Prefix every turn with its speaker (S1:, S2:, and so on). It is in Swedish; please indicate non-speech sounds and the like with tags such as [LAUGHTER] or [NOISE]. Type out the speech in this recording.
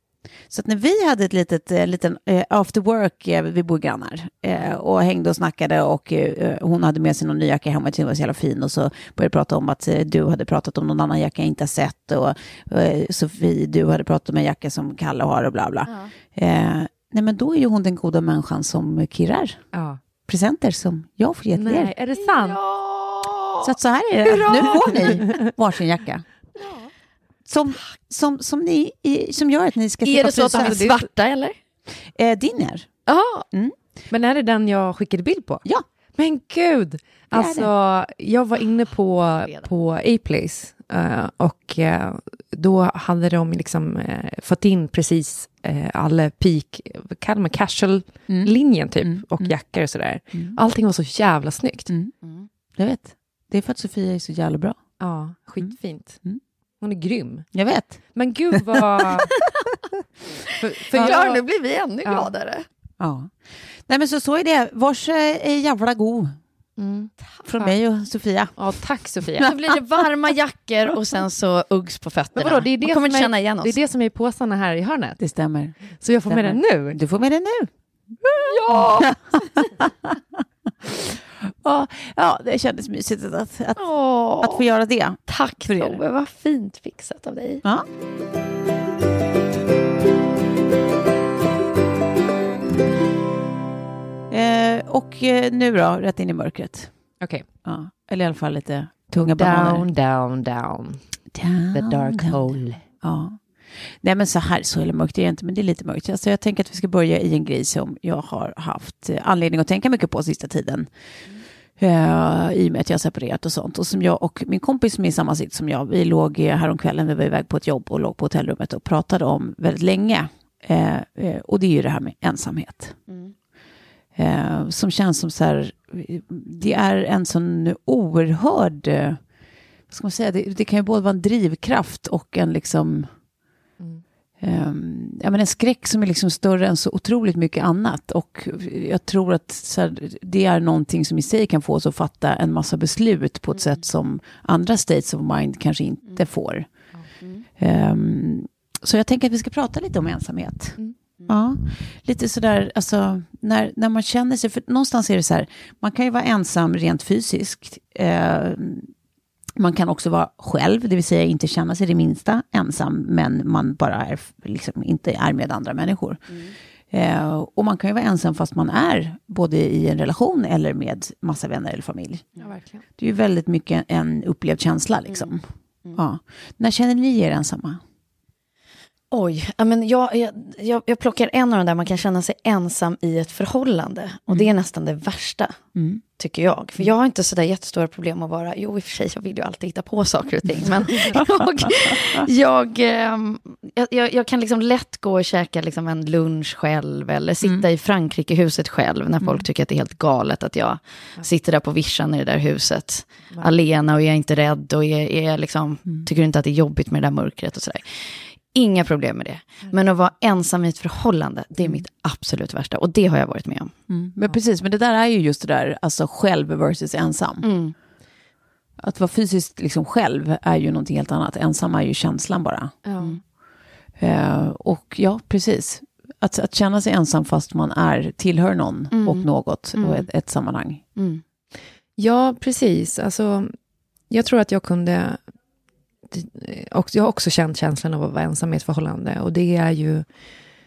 S1: Så att när vi hade ett litet, eh, liten eh, after work, eh, vi bor grannar, och hängde och snackade och hon hade med sig någon ny jacka hemma, som var så jävla fin och så började prata om att du hade pratat om någon annan jacka jag inte har sett och Sofie, du hade pratat om en jacka som Kalle har och bla bla. Eh, nej men då är ju hon den goda människan som kirrar
S2: Ja.
S1: presenter som jag får ge till
S2: Nej,
S1: er.
S2: är det sant?
S1: Så att så här är det, nu får ni varsin jacka. Som, som, som, ni, som gör att ni ska
S3: Är
S1: slippa
S3: det så att de är svarta eller?
S1: Eh, din är.
S3: Ja.
S2: Men är det den jag skickade bild på?
S1: Ja.
S2: Men gud! Alltså, jag var inne på, på A-Place eh, och eh, då hade de liksom eh, fått in precis uh, alla peak, vad kallar man casual-linjen typ,
S1: Mm,
S2: och
S1: mm.
S2: jackor och sådär.
S1: Mm.
S2: Allting var så jävla snyggt.
S1: Mm. Jag vet. Det är för att Sofia är så jävla bra.
S2: Ja, skitfint.
S1: Mm.
S2: Hon är grym.
S1: Jag vet.
S2: Men gud vad... [LAUGHS] för, för
S3: Ja,
S2: jag,
S3: nu blir vi ännu
S2: Ja.
S3: gladare.
S1: Ja. Nej men så, så är det. Vars är jävla god.
S2: Mm.
S1: Från mig och Sofia.
S2: Ja, tack Sofia.
S3: Så blir det varma jackor och sen så Uggs på fötterna.
S2: Men vadå, det är det
S3: Man kommer
S2: som
S3: inte
S2: är-
S3: känna igen oss.
S2: Det är det som är i påsarna här i hörnet.
S1: Det stämmer.
S2: Så jag får med den nu.
S1: Du får med det nu.
S2: Ja! [LAUGHS] [LAUGHS]
S1: Ja, ja det kändes mysigt att, att,
S3: Åh,
S1: att få göra det.
S3: tack
S1: för.
S3: Tove, vad fint fixat av dig.
S1: Ja. Eh, och eh, nu då, rätt in i mörkret.
S2: Okej.
S1: Ja. Eller i alla fall lite tunga bananer.
S2: Down, down, down. The dark hole.
S1: Ja. Nej men så här så är mörkt, det är inte, men det är lite mörkt. Alltså jag tänker att vi ska börja i en grej som jag har haft eh, anledning att tänka mycket på sista tiden. Uh, I och med att jag har separerat och sånt. Och som jag och min kompis som är i samma sitt som jag, vi låg häromkvällen, vi var iväg på ett jobb och låg på hotellrummet och pratade om väldigt länge. Uh, uh, och det är ju det här med ensamhet. Mm. som känns som så här, det är en sån oerhörd, vad ska man säga, det, det kan ju både vara en drivkraft och en liksom Um, ja, men en skräck som är liksom större än så otroligt mycket annat. Och jag tror att här, det är någonting som i sig kan få oss att fatta en massa beslut på ett mm. sätt som andra states of mind kanske inte mm. får. Mm. Um, så jag tänker att vi ska prata lite om ensamhet. Mm. Ja, lite sådär, alltså när, när man känner sig, för någonstans är det så här, man kan ju vara ensam rent fysiskt. Eh, man kan också vara själv, det vill säga inte känna sig det minsta ensam, men man bara är, liksom, inte är med andra människor. Mm. Eh, och man kan ju vara ensam fast man är både i en relation eller med massa vänner eller familj.
S2: Ja.
S1: Det är ju väldigt mycket en upplevd känsla. Liksom. Mm. Mm. Ja. När känner ni er ensamma?
S3: Oj, men jag, jag, jag plockar en av de där man kan känna sig ensam i ett förhållande. Och mm. det är nästan det värsta, mm. tycker jag. För jag har inte sådär jättestora problem att vara, jo i och för sig, jag vill ju alltid hitta på saker och ting. Men [LAUGHS] [LAUGHS] jag, jag, ehm, jag, jag, kan liksom lätt gå och käka liksom en lunch själv. Eller sitta mm. i Frankrikehuset själv, när folk mm. tycker att det är helt galet att jag sitter där på vischan i det där huset. Alena och jag är inte rädd och är, är liksom, mm. tycker inte att det är jobbigt med det där mörkret och sådär. Inga problem med det. Mm. Men att vara ensam i ett förhållande, det är mm. mitt absolut värsta. Och det har jag varit med om.
S1: Mm. Men precis, men det där är ju just det där, alltså själv versus ensam. Mm. Att vara fysiskt liksom själv är ju någonting helt annat. Ensam är ju känslan bara. Uh, och ja, precis. Att, att känna sig ensam fast man är, tillhör någon mm. och något och ett, ett sammanhang.
S2: Ja, precis. Alltså, jag tror att jag kunde och jag har också känt känslan av att vara ensam i ett förhållande. Och det är ju...